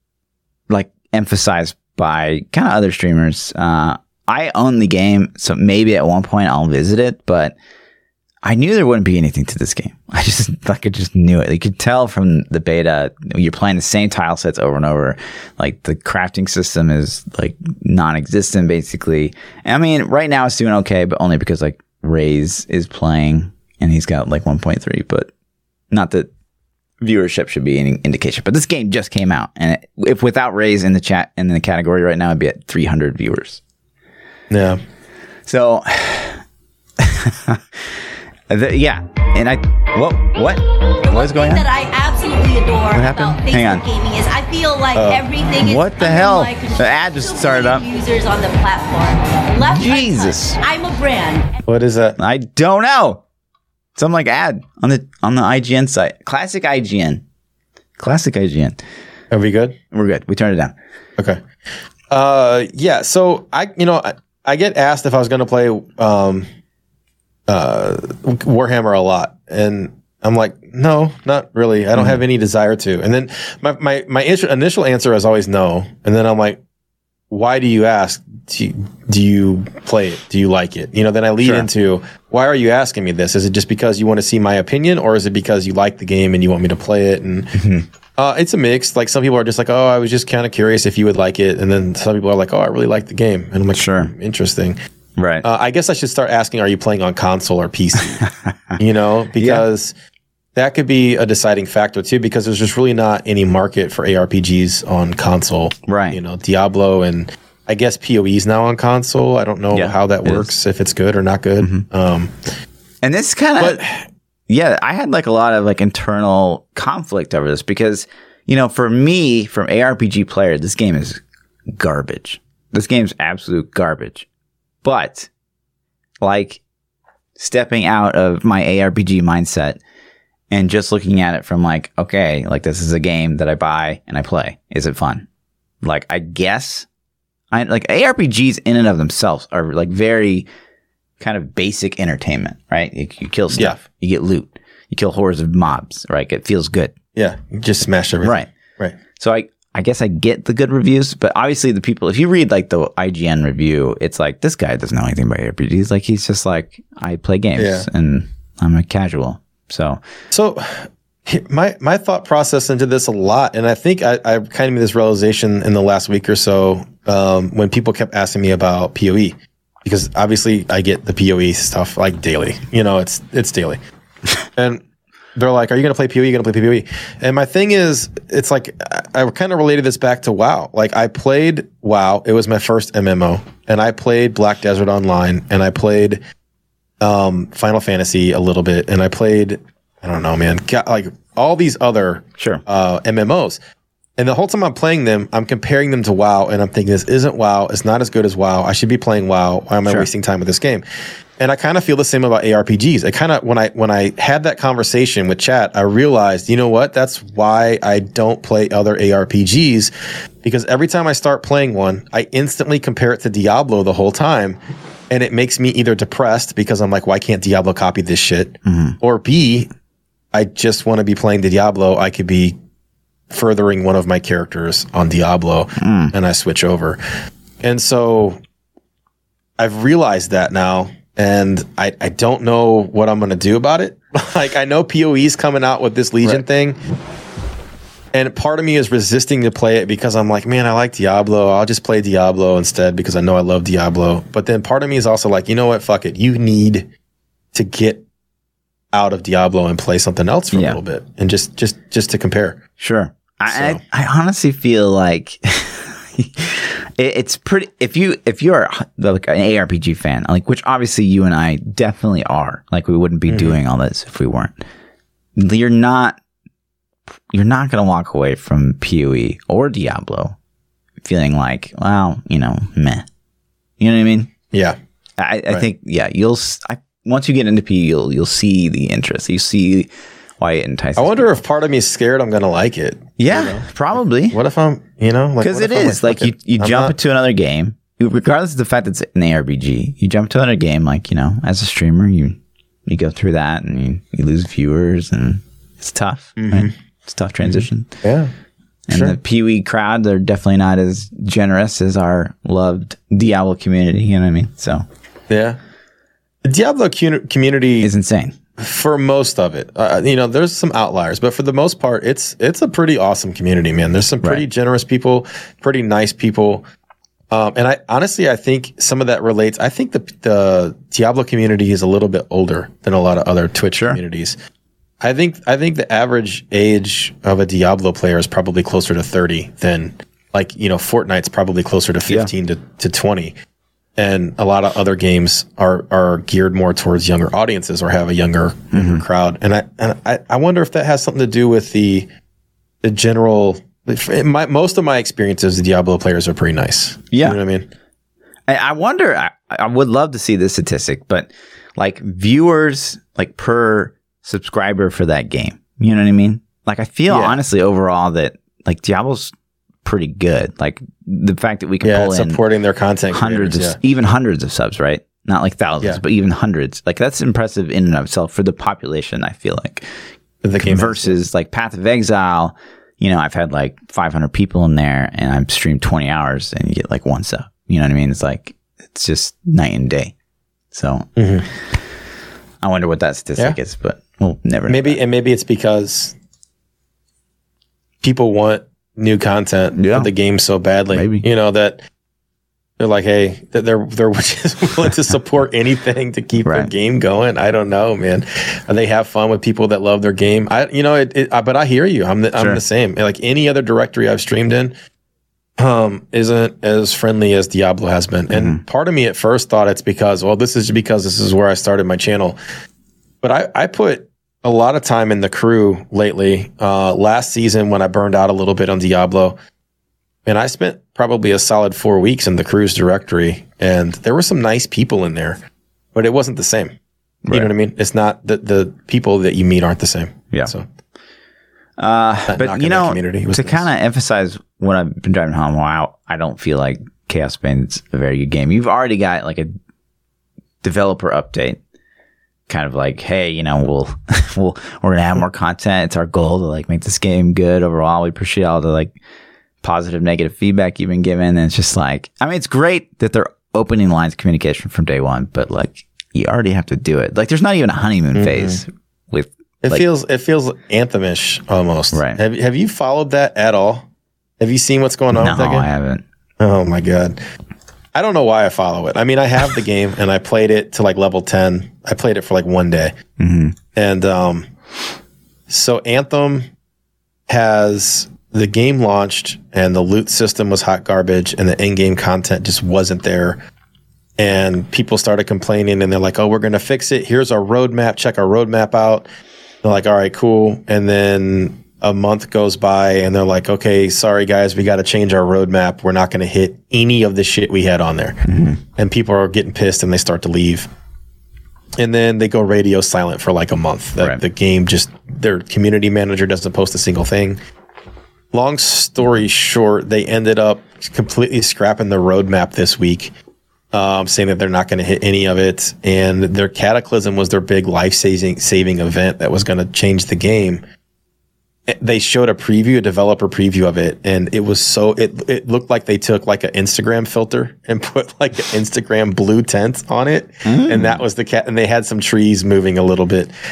like emphasized by kind of other streamers. Uh, I own the game, so maybe at one point I'll visit it, but I knew there wouldn't be anything to this game. I just like I just knew it. You could tell from the beta you're playing the same tile sets over and over. Like the crafting system is like non-existent basically. I mean, right now it's doing okay, but only because like Rays is playing and he's got like 1.3. But not that viewership should be any indication. But this game just came out, and it, if without Rays in the chat in the category right now, it'd be at 300 viewers. Yeah. So, the, yeah, and I what what The what going on? that I absolutely adore happened? about Facebook Hang on. gaming is I feel like everything is what the under hell? my control. The ad just So started up. Users on the platform. Left Jesus. untouched. I'm a brand. What is that? I don't know. Some like ad on the on the IGN site. Classic IGN. Classic IGN. Are we good? We're good. We turned it down. Okay. Uh, yeah. So I, you know, I, get asked if I was going to play um, uh, Warhammer a lot, and I'm like, no, not really. I don't have any desire to. And then my my my initial answer is always no, and then I'm like, why do you ask? Do you, do you play it? Do you like it? You know, then I lead Sure. into why are you asking me this? Is it just because you want to see my opinion, or is it because you like the game and you want me to play it? And Uh, it's a mix. Like some people are just like, oh, I was just kind of curious if you would like it, and then some people are like, oh, I really like the game, and I'm like, Sure. "Hmm, interesting. Right. Uh, I guess I should start asking, are you playing on console or PC? you know, because that could be a deciding factor too. Because there's just really not any market for ARPGs on console. Right. You know, Diablo and I guess PoE's now on console. I don't know Yeah, how that works, if it's good or not good. Um, And this kind of, yeah, I had like a lot of like internal conflict over this because, you know, for me, from ARPG player, this game is garbage. This game's absolute garbage. But like stepping out of my ARPG mindset and just looking at it from like, okay, like this is a game that I buy and I play. Is it fun? Like, I guess I like ARPGs in and of themselves are like very kind of basic entertainment, right? You, you kill stuff, you get loot, you kill hordes of mobs, right? It feels good, yeah, just smash everything. right? Right. So I, I guess I get the good reviews, but obviously the people, if you read like the IGN review, it's like this guy doesn't know anything about ARPGs. Like he's just like I play games Yeah. and I'm a casual. So So my my thought process into this a lot, and I think I, I kind of made this realization in the last week or so um, when people kept asking me about PoE, because obviously I get the PoE stuff like daily. You know, it's it's daily, and they're like, "Are you going to play PoE? You going to play PoE?" And my thing is, it's like I, I kind of related this back to WoW. Like I played WoW; it was my first MMO, and I played Black Desert Online, and I played um, Final Fantasy a little bit, and I played I don't know, man, got, like all these other sure, uh, MMOs. And the whole time I'm playing them, I'm comparing them to WoW, and I'm thinking this isn't WoW. It's not as good as WoW. I should be playing WoW. Why am I Sure. wasting time with this game? And I kind of feel the same about ARPGs. I kind of when I when I had that conversation with chat, I realized, you know what? That's why I don't play other ARPGs because every time I start playing one, I instantly compare it to Diablo the whole time. And it makes me either depressed because I'm like, why can't Diablo copy this shit? Mm-hmm. Or B, I just want to be playing the Diablo. I could be furthering one of my characters on Diablo mm. and I switch over. And so I've realized that now and I, I don't know what I'm going to do about it. like I know PoE's coming out with this Legion Right. thing. And part of me is resisting to play it because I'm like, man, I like Diablo. I'll just play Diablo instead because I know I love Diablo. But then part of me is also like, you know what? Fuck it. You need to get out of Diablo and play something else for a little bit and just just just to compare. sure. I, So- I, I honestly feel like it, it's pretty. If you if you're like an ARPG fan, like which obviously you and I definitely are, like we wouldn't be mm-hmm. doing all this if we weren't. You're not. You're not going to walk away from PoE or Diablo feeling like, wow, you know, meh. You know what I mean? Yeah. I, I think yeah, you'll I once you get into PoE, you'll you'll see the interest. You see why it entices. I wonder if part of me is scared I'm gonna like it. Yeah, probably. What if I'm you know like Because it if like, you, you I'm jump not- into another game, regardless of the fact that it's an ARPG. You jump to another game, like you know, as a streamer, you you go through that and you, you lose viewers, and it's tough. Right? Mm-hmm. It's a tough transition. Mm-hmm. Yeah. And Sure. the PoE crowd, they're definitely not as generous as our loved Diablo community. You know what I mean? So Yeah. The Diablo cu- community is insane. For most of it, uh, you know, there's some outliers, but for the most part, it's it's a pretty awesome community, man. There's some pretty Right. generous people, pretty nice people, um, and I honestly, I think some of that relates. I think the the Diablo community is a little bit older than a lot of other Twitch communities. I think I think the average age of a Diablo player is probably closer to 30 than like you know Fortnite's probably closer to 15 to, to 20 and a lot of other games are are geared more towards younger audiences or have a younger, younger crowd. And I and I, I wonder if that has something to do with the the general. My, most of my experiences, the Diablo players are pretty nice. Yeah. you know what I mean. I, I wonder. I, I would love to see this statistic, but like viewers, like per subscriber for that game. You know what I mean? Like I feel Yeah. honestly overall that like Diablo's pretty good. Like the fact that we can Yeah, pull in supporting their content, hundreds of creators, even hundreds of subs, right? Not like thousands, Yeah. but even hundreds. Like that's impressive in and of itself for the population. I feel like the game versus like Path of Exile. You know, I've had like 500 people in there, and I've streamed 20 hours, and you get like one sub. You know what I mean? It's like it's just night and day. So mm-hmm. I wonder what that statistic Yeah. is, but we'll never know maybe and maybe it's because people want new content Yeah. for the game so badly. Maybe. You know that they're like, hey, that they're they're just willing to support anything to keep their game going. I don't know, man. And they have fun with people that love their game. I, you know, it. it I, but I hear you. I'm the, I'm the same. Like any other directory I've streamed in, um, isn't as friendly as Diablo has been. And Mm-hmm. part of me at first thought it's because, well, this is because this is where I started my channel. But I, I put a lot of time in the crew lately. Uh, last season when I burned out a little bit on Diablo, and I spent probably a solid four weeks in the crew's directory, and there were some nice people in there, but it wasn't the same. You Right. know what I mean? It's not the the people that you meet aren't the same. Yeah. So Uh, but you know, community. To nice. kind of emphasize what I've been driving home, wow, I don't feel like Chaosbane's a very good game. You've already got like a developer update, kind of like, hey, you know, we'll we'll we're gonna have more content. It's our goal to like make this game good overall. We appreciate all the like positive, negative feedback you've been given. And it's just like, I mean, it's great that they're opening lines of communication from day one, but like, you already have to do it. Like, there's not even a honeymoon mm-hmm. phase with it Like- feels it feels anthemish almost. Right. Have Have you followed that at all? Have you seen what's going on no, with that game? I haven't. Oh my god. I don't know why I follow it. I mean, I have the game and I played it to like level 10. I played it for like one day. And um so Anthem has the game launched and the loot system was hot garbage and the in-game content just wasn't there. And people started complaining and they're like, "Oh, we're going to fix it. Here's our roadmap. Check our roadmap out." They're like, "All right, cool." And then a month goes by and they're like, "Okay, sorry guys, we got to change our roadmap. We're not going to hit any of the shit we had on there." And people are getting pissed and they start to leave. And then they go radio silent for like a month. The, Right. the game just their community manager doesn't post a single thing. Long story short, they ended up completely scrapping the roadmap this week um, saying that they're not going to hit any of it. And their Cataclysm was their big life saving saving event that was going to change the game. They showed a preview, a developer preview of it, and it was so it it looked like they took like an Instagram filter and put like an Instagram blue tent on it, and that was the cat. And they had some trees moving a little bit,